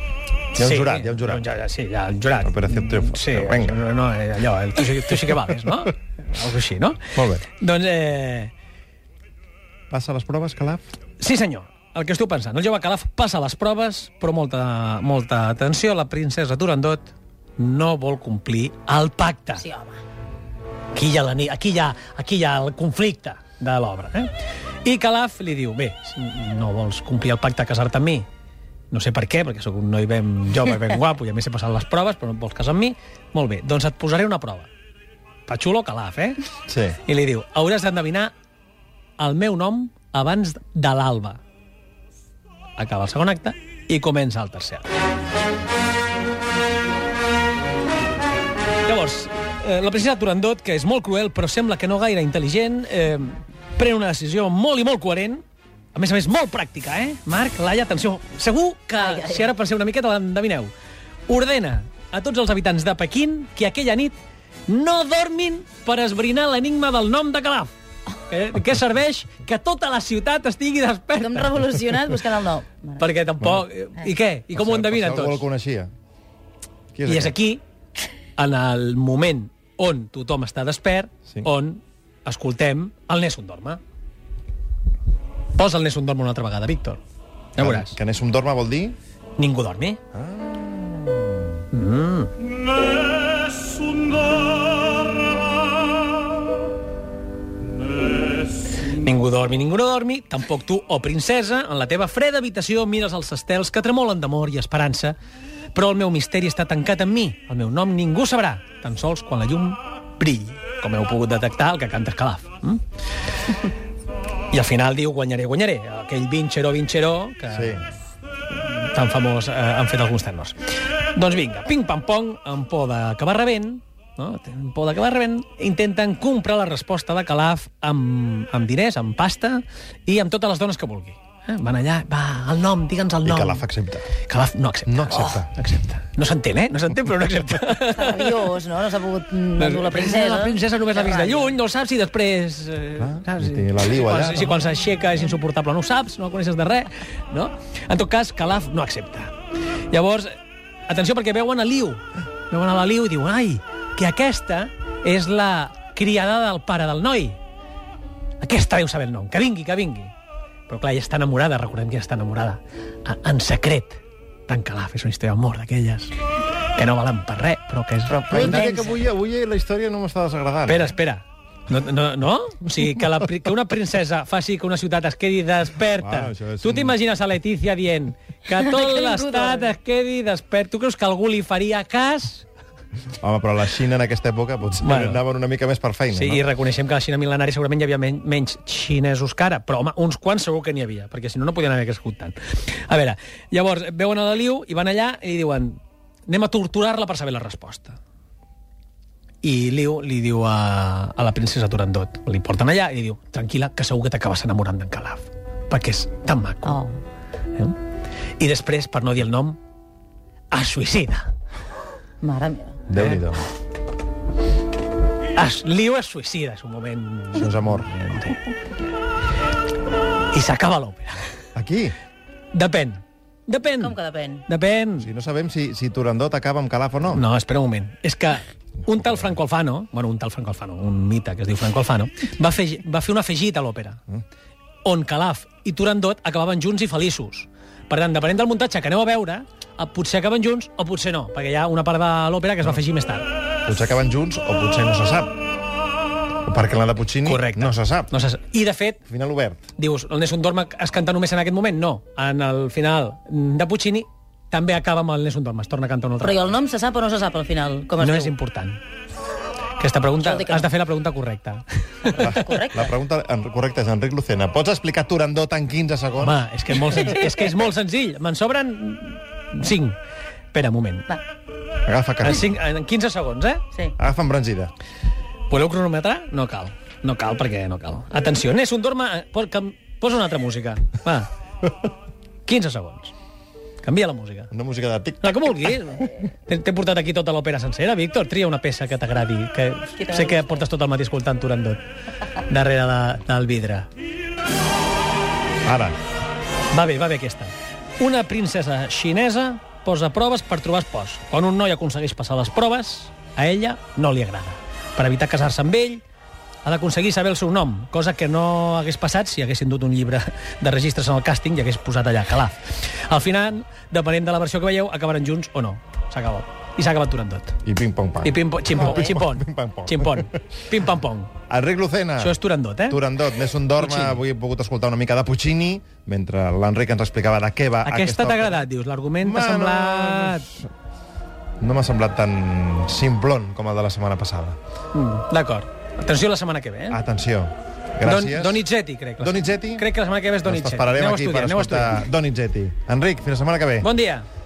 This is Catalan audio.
Hi eh, ha un sí, Doncs jurat, hi ha un jurat. Ja, ja, sí, hi ha un jurat. Operació Triunfo. Sí, Vinga. no, no, eh, allò, el tu, sí- tu sí que vales, no? Algo així, no? Molt bé. Doncs, eh, Passa les proves, Calaf? sí senyor, el que esteu pensant. El jove Calaf passa les proves, però molta, molta atenció, la princesa Turandot no vol complir el pacte. Sí, home. Aquí hi ha, la, ni- aquí hi ha, aquí hi ha el conflicte de l'obra. Eh? I Calaf li diu, bé, si no vols complir el pacte de casar-te amb mi, no sé per què, perquè sóc un noi ben jove, ben guapo, i a més he passat les proves, però no et vols casar amb mi, molt bé, doncs et posaré una prova. Patxulo Calaf, eh? Sí. I li diu, hauràs d'endevinar el meu nom abans de l'alba. Acaba el segon acte i comença el tercer. Llavors, eh, la princesa Turandot, que és molt cruel, però sembla que no gaire intel·ligent, eh, pren una decisió molt i molt coherent, a més a més, molt pràctica, eh? Marc, Laia, atenció. Segur que, ai, ai, si ara penseu una miqueta, l'endevineu. Ordena a tots els habitants de Pequín que aquella nit no dormin per esbrinar l'enigma del nom de Calaf. Eh, que serveix que tota la ciutat estigui Tothom desperta. revolucionat buscant el nou. Mare. Perquè tampoc... Eh. I què? I com ho endevinen Si algú tots? el coneixia. Qui I és aquest? aquí, en el moment on tothom està despert, Sí. sí. on escoltem el Nessun Dorma. Posa el Nessun Dorma una altra vegada, Víctor. Ja veuràs. Que Nessum Dorma vol dir... Ningú dormi. Nessun dorma, Ningú dormi, ningú no dormi. Tampoc tu, o princesa, en la teva freda habitació mires els estels que tremolen d'amor i esperança. Però el meu misteri està tancat en mi. El meu nom ningú sabrà, tan sols quan la llum brilli, com heu pogut detectar el que canta Escalaf. Mm? I al final diu guanyaré, guanyaré. Aquell vinxeró, vinxeró, que Sí. sí. tan famós eh, han fet alguns tenors. Doncs vinga, ping-pam-pong, amb por d'acabar rebent, no? amb por d'acabar rebent, intenten comprar la resposta de Calaf amb, amb diners, amb pasta i amb totes les dones que vulgui. Eh? Van allà, va, el nom, digue'ns el I nom. Calaf accepta. Calaf no accepta. No accepta. Oh, accepta. No s'entén, eh? No s'entén, però no accepta. Està rabiós, no? No s'ha pogut mm, endur la princesa. Doncs La princesa només l'ha vist de lluny, no ho saps, i després... Eh, Clar, i té la liu allà, Quan, no? si quan s'aixeca és insuportable, no ho saps, no coneixes de res, no? En tot cas, Calaf no accepta. Llavors, atenció, perquè veuen a Liu. Veuen a la Liu i diuen, ai, que aquesta és la criada del pare del noi. Aquesta deu saber el nom. Que vingui, que vingui. Però clar, ella està enamorada, recordem que ella està enamorada. En- En secret. Tan calaf, és una història d'amor d'aquelles. Que no valen per res, però que és... Però, Però però... jo diria que avui, avui la història no m'està desagradant. Espera, espera. No, no, no? O sigui, que, la, pri- que una princesa faci que una ciutat es quedi desperta. Bueno, això és tu un- t'imagines a Letícia dient que tot ningú l'estat dormi. es quedi despert. Tu creus que algú li faria cas? Home, però la Xina en aquesta època potser Bueno. bueno. anaven una mica més per feina, Sí, i no? reconeixem que a la Xina mil·lenària segurament hi havia men menys xinesos que ara, però home, uns quants segur que n'hi havia, perquè si no, no podien haver crescut tant. A veure, llavors, veuen a la Liu i van allà i li diuen anem a torturar-la per saber la resposta. I Liu li diu a, a la princesa Turandot, li porten allà i li diu, tranquil·la, que segur que t'acabes enamorant d'en Calaf, perquè és tan maco. Oh. Eh? I després, per no dir el nom, es suïcida. Mare meva. Déu-n'hi-do. Eh. Es, Liu es suïcida, és un moment... Això és amor. I s'acaba l'òpera. Aquí? Depèn. Depèn. Com que depèn? Depèn. Si no sabem si, si Turandot acaba amb Calaf o no. No, espera un moment. És que un tal Franco Alfano, bueno, un tal Franco Alfano, un mite que es diu Franco Alfano, va fer, va fer un afegit a l'òpera, on Calaf i Turandot acabaven junts i feliços. Per tant, depenent del muntatge que aneu a veure, eh, potser acaben junts o potser no, perquè hi ha una part de l'òpera que es va afegir més tard. Potser acaben junts o potser no se sap. Perquè la de Puccini Correcte. no se sap. No se sap. I, de fet, Final obert. dius, el Nessun Dorma es canta només en aquest moment? No. En el final de Puccini també acaba amb el Nessun Dorma, es torna a cantar un altre Però i el nom se sap o no se sap al final? Com es No diu? és important. Aquesta pregunta, Això vol dir que has no. de fer la pregunta correcta. Correcte. La pregunta en- correcta és, Enric Lucena, pots explicar Turandot en 15 segons? Home, és que és molt senzill. és que és molt senzill. Me'n sobren 5. Espera, un moment. Va, Agafa En, carrer. 5, en 15 segons, eh? sí. Agafa embranzida. Voleu cronometrar? No cal. No cal, perquè no cal. Atenció, n'és un dorma... po- que- Posa una altra música. Va. 15 segons. Canvia la música. Una música de tic. La que vulguis. T'he t'he portat aquí tota l'òpera sencera, Víctor. Tria una peça que t'agradi, Que que t'agradi. sé que portes tot el matí escoltant Turandot darrere de, del vidre. Ara. Va bé, va bé aquesta. Una princesa xinesa posa proves per trobar espòs. Quan un noi aconsegueix passar les proves, a ella no li agrada. Per evitar casar-se amb ell, ha d'aconseguir saber el seu nom, cosa que no hagués passat si haguessin dut un llibre de registres en el càsting i hagués posat allà Calaf. Al final, depenent de la versió que veieu, acabaran junts o no. S'acaba. I s'ha acabat durant tot. I ping-pong-pang. I pim, ximpon, Molt bé. ximpon, Pim-pam-pom. ximpon, pim-pam-pong. Enric Lucena. Això és Turandot, eh? Turandot, Nessun Dorma, Puccini. avui he pogut escoltar una mica de Puccini, mentre l'Enric ens explicava de què va Aquesta t'ha òpera. agradat, dius. L'argument t'ha Bueno, semblat... No m'ha semblat tan simplon com el de la setmana passada. Mm, D'acord. Atenció la setmana que ve, eh? Atenció. Ah, Gràcies. Don, Donizetti, crec. Donizetti? Crec que la setmana que ve és Doncs Donizetti. t'esperarem Aneu a aquí estudiar, per aneu a escoltar estudiar. Donizetti. Enric, fins la setmana que ve. Bon dia.